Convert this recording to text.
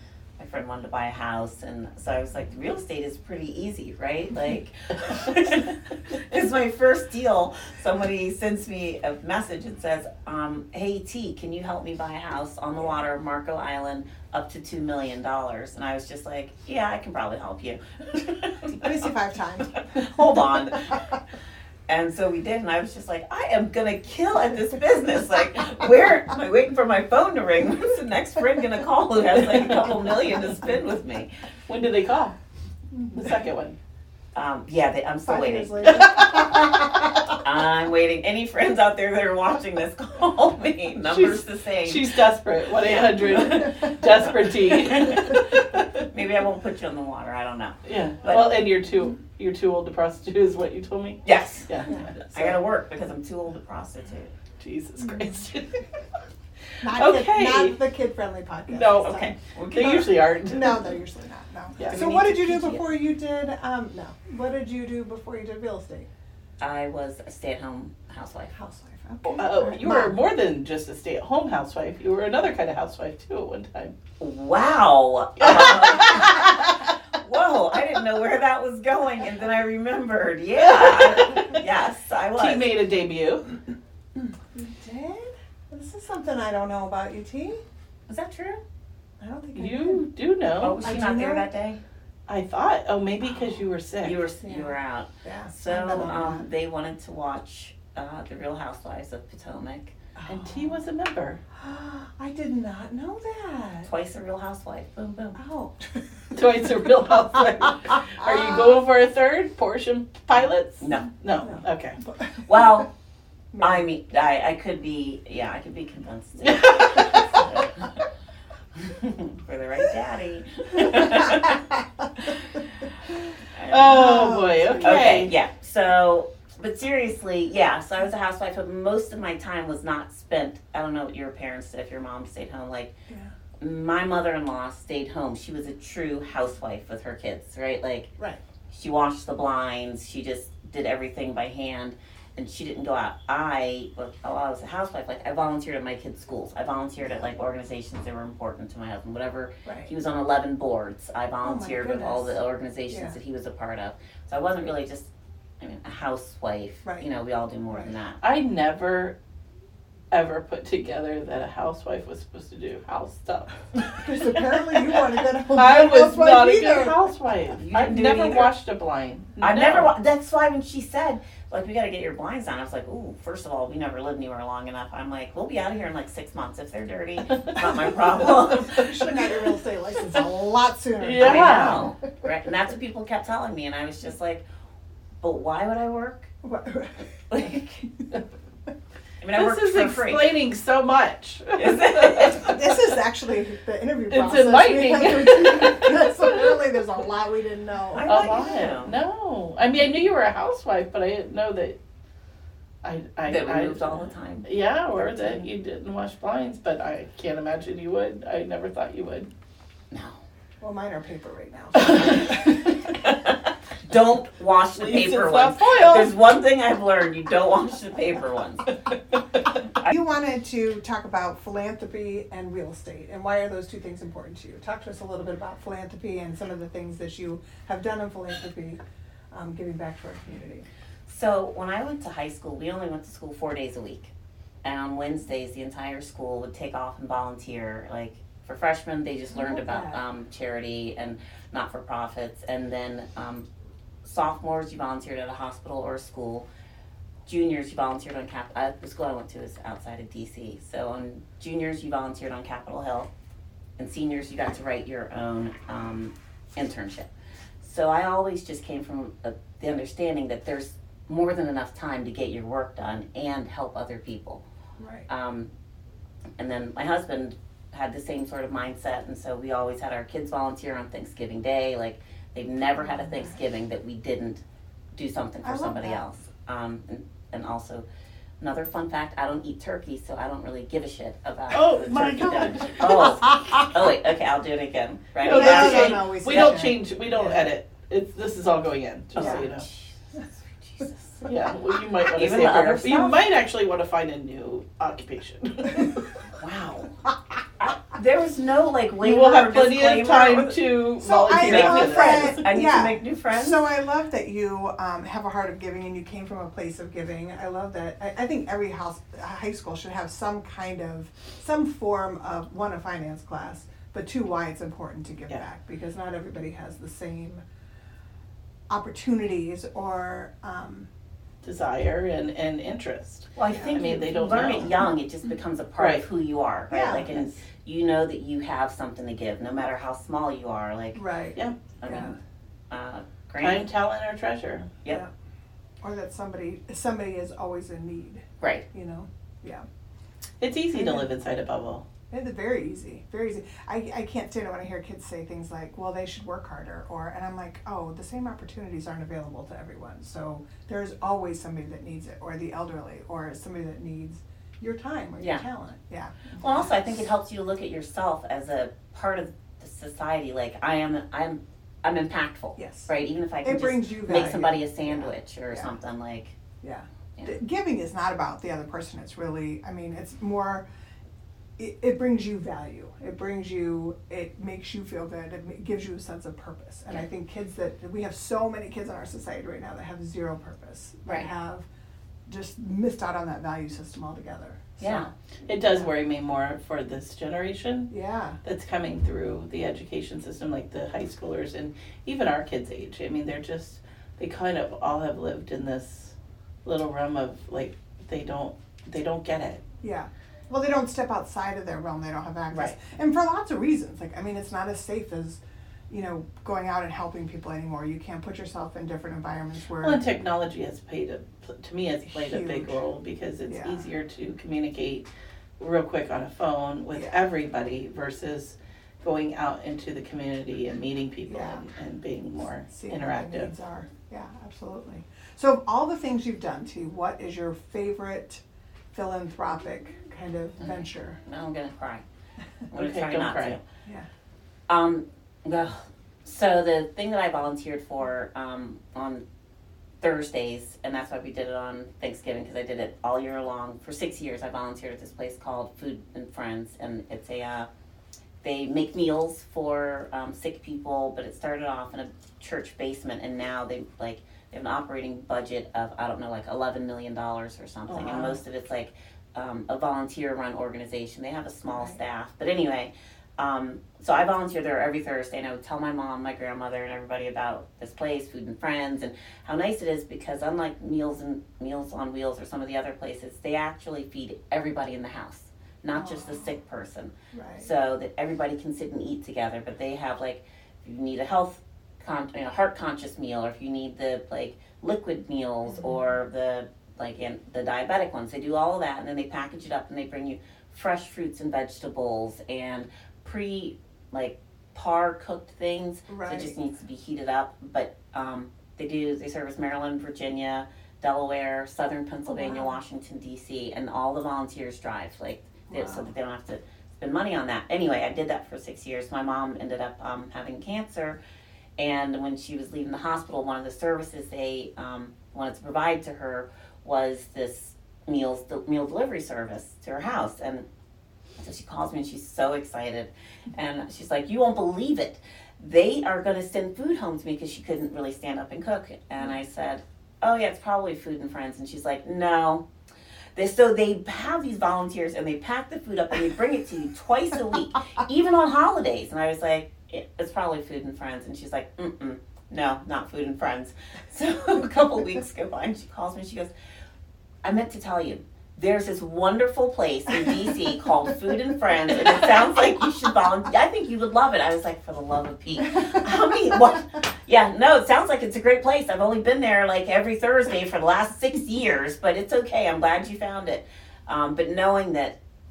My friend wanted to buy a house, and so I was like, real estate is pretty easy, right? Like, it's my first deal. Somebody sends me a message and says, um, "Hey T, can you help me buy a house on the water, Marco Island, up to two million dollars?" And I was just like, "Yeah, I can probably help you." Let me see five times. Hold on. And so we did, and I was just like, I am gonna kill at this business. Like, where am I waiting for my phone to ring? When's the next friend gonna call who has like a couple million to spend with me? When did they call? The second one. Um, yeah, they, I'm still Five waiting. years later. I'm waiting. Any friends out there that are watching this, call me. Numbers the same. She's desperate. One eight hundred desperate T. Maybe I won't put you in the water. I don't know. yeah. But- well, and you're too you're too old to prostitute is what you told me. Yes. Yeah. I gotta work because I'm too old to prostitute. Jesus Mm. Christ. Not, Okay. the, not the kid friendly podcast. No, so- Okay. We'll they usually aren't. No, they're usually not. No. Yeah. Do So, we what need did you to do PG it? before you did? Um, no. What did you do before you did real estate? I was a stay-at-home housewife. Housewife. Okay. Oh, Alright, you were Mom. more than just a stay-at-home housewife. You were another kind of housewife too at one time. Wow. Uh, whoa! I didn't know where that was going, and then I remembered. Yeah. I- yes, I was. She made a debut. You did? This is something I don't know about you, T. Was that true? I don't think I did. You do Oh, know. was I she do not there know. that day? I thought. Oh, maybe because you were sick. You were Yeah. you were out. Yeah. I'm So not um, they wanted to watch uh, the Real Housewives of Potomac. and T was a member. I did not know that. Twice a Real Housewife. Boom boom. Oh. Twice a real housewife. Are you going for a third portion pilots? No. No. Okay. Well, I mean, I, I could be, yeah, I could be convinced. For the right daddy. Oh boy. Okay. Okay, yeah. So, but seriously, yeah. So I was a housewife, but most of my time was not spent. I don't know what your parents did, if your mom stayed home. Like, my mother in law stayed home. She was a true housewife with her kids, right? Like, Right. she washed the blinds, she just did everything by hand, and she didn't go out. I, well, while I was a housewife, like, I volunteered at my kids' schools. I volunteered at, like, organizations that were important to my husband, whatever. Right. He was on 11 boards. I volunteered with all Oh goodness. the organizations Yeah. that he was a part of. So I wasn't really just, I mean, a housewife. Right. You know, we all do more than that. I never ever put together that a housewife was supposed to do house stuff. Because apparently you weren't a good home. I was housewife not a either. good housewife. You I've didn't do it never either? washed a blind. I No. never. Wa- that's why when she said, like, we got to get your blinds on, I was like, ooh, first of all, we never lived anywhere long enough. I'm like, we'll be out of here in like six months if they're dirty. Not my problem. Should have got your real estate license a lot sooner. Yeah. I know. Right? And that's what people kept telling me, and I was just like, but why would I work? What- Like, I mean, I This worked is for free. explaining so much. Is it? This is actually the interview It's process. We enlightening. have to do- so really, there's a lot we didn't I know. a thought you lot. knew. No, I mean I knew you were a housewife, but I didn't know that. I, I That we I- moved all the time. Yeah, or that you didn't wash blinds, but I can't imagine you would. I never thought you would. Well, mine are paper right now. don't wash the At least paper it's not ones. foil. There's one thing I've learned: you don't wash the paper ones. You wanted to talk about philanthropy and real estate, and why are those two things important to you? Talk to us a little bit about philanthropy and some of the things that you have done in philanthropy, um, giving back to our community. So when I went to high school, we only went to school four days a week, and on Wednesdays, the entire school would take off and volunteer. Like for freshmen, they just I love learned about that. um, charity and not for profits, and then um, sophomores, you volunteered at a hospital or a school. Juniors, you volunteered on Cap. Uh, the school I went to is outside of DC. So on juniors, you volunteered on Capitol Hill, and seniors, you got to write your own um, internship. So I always just came from uh the understanding that there's more than enough time to get your work done and help other people. Right. Um, and then my husband had the same sort of mindset, and so we always had our kids volunteer on Thanksgiving Day. Like they've never had a Thanksgiving that we didn't do something I for love somebody that. else. Um, and, and also, another fun fact: I don't eat turkey, so I don't really give a shit about. Oh, the my turkey God. dinner. Oh, oh wait. Okay, I'll do it again. Right. No, Last that's okay. week- we We said don't that. change. We don't Yeah. edit. It's this is all going in. Just so Oh, you know. Jesus, Jesus. Yeah, well, you might want to Even say the other You stuff? might actually want to find a new occupation. Wow. I, there was no like way we will have plenty of time to So I make volunteer. love new for that. this. friends. I need Yeah. to make new friends. So I love that you um, have a heart of giving and you came from a place of giving. I love that. I, I think every house, uh, high school should have some kind of, some form of, one, a finance class, but two, why it's important to give Yeah. back because not everybody has the same opportunities or, um, Desire and, and interest. well, I Yeah. think I mean, you they don't learn know. it young. It just becomes a part Right. of who you are, right? Yeah. Like, and Yes. you know that you have something to give, no matter how small you are. Oh Like, right. I mean, uh, Time, Grant, talent, or treasure. Or that somebody, somebody is always in need, right? you know? It's easy to Mhm. live inside a bubble. It's very easy, very easy. I, I can't stand it when I hear kids say things like, well, they should work harder, or, and I'm like, oh, the same opportunities aren't available to everyone. So there's always somebody that needs it, or the elderly, or somebody that needs your time or your Yeah. talent. Yeah. Well, also, I think it helps you look at yourself as a part of the society. Like, I am, I'm, I'm impactful, Yes. right? Even if I can It just brings you value. make somebody a sandwich or Yeah. something, like, D- Giving is not about the other person. It's really, I mean, it's more, it, it brings you value. It brings you, it makes you feel good. It ma- gives you a sense of purpose. And I think kids that, we have so many kids in our society right now that have zero purpose, that Right. have just missed out on that value system altogether. yeah, It does worry me more for this generation Yeah. that's coming through the education system, like the high schoolers and even our kids' age. I mean, they're just, they kind of all have lived in this little realm of like, they don't, they don't get it. Yeah. Well, they don't step outside of their realm. They don't have access. Right. And for lots of reasons. Like, I mean, it's not as safe as, you know, going out and helping people anymore. You can't put yourself in different environments where. Well, and technology has played a, to me, has played a big Huge. role because it's Yeah. easier to communicate real quick on a phone with Yeah. everybody versus going out into the community and meeting people Yeah. and, and being more see what their interactive. needs are. Yeah, absolutely. So, of all the things you've done, T, what is your favorite philanthropic kind of Mm-hmm. venture? I'm gonna cry. I'm gonna Okay, try don't not cry. to. Yeah. Um, well, so the thing that I volunteered for um, on Thursdays, and that's why we did it on Thanksgiving because I did it all year long for six years. I volunteered at this place called Food and Friends, and it's a uh, they make meals for um, sick people, but it started off in a church basement, and now they like they have an operating budget of I don't know like eleven million dollars or something, Oh, wow. and most of it's like um, a volunteer-run organization. They have a small Right. staff, but anyway, um, so I volunteer there every Thursday, and I would tell my mom, my grandmother, and everybody about this place, Food and Friends, and how nice it is because unlike Meals and Meals on Wheels or some of the other places, they actually feed everybody in the house, not just the Aw. sick person Right. so that everybody can sit and eat together. But they have like, if you need a health, con- you know, heart conscious meal, or if you need the like liquid meals Mm-hmm. or the like and the diabetic ones, they do all of that, and then they package it up and they bring you fresh fruits and vegetables and pre like par cooked things right. so it just needs to be heated up. But um, they do, they service Maryland, Virginia, Delaware, Southern Pennsylvania, wow. Washington, D.C., and all the volunteers drive, like, they- so Wow. that they don't have to spend money on that. Anyway, I did that for six years. My mom ended up um, having cancer, and when she was leaving the hospital, one of the services they um, wanted to provide to her was this meals the meal delivery service to her house and so she calls me and she's so excited and she's like you won't believe it they are going to send food home to me because she couldn't really stand up and cook and i said oh yeah it's probably food and friends and she's like no they, so they have these volunteers and they pack the food up and they bring it to you twice a week even on holidays and i was like "It- it's probably food and friends and she's like mm-mm no not food and friends so a couple weeks go by and she calls me and she goes i meant to tell you there's this wonderful place in DC called Food and Friends, and it sounds like you should volunteer. I think you would love it. I was like, for the love of Pete. How many? What? Yeah, no, it sounds like it's a great place. I've only been there like every Thursday for the last six years, but it's okay. I'm glad you found it. Um, but knowing that,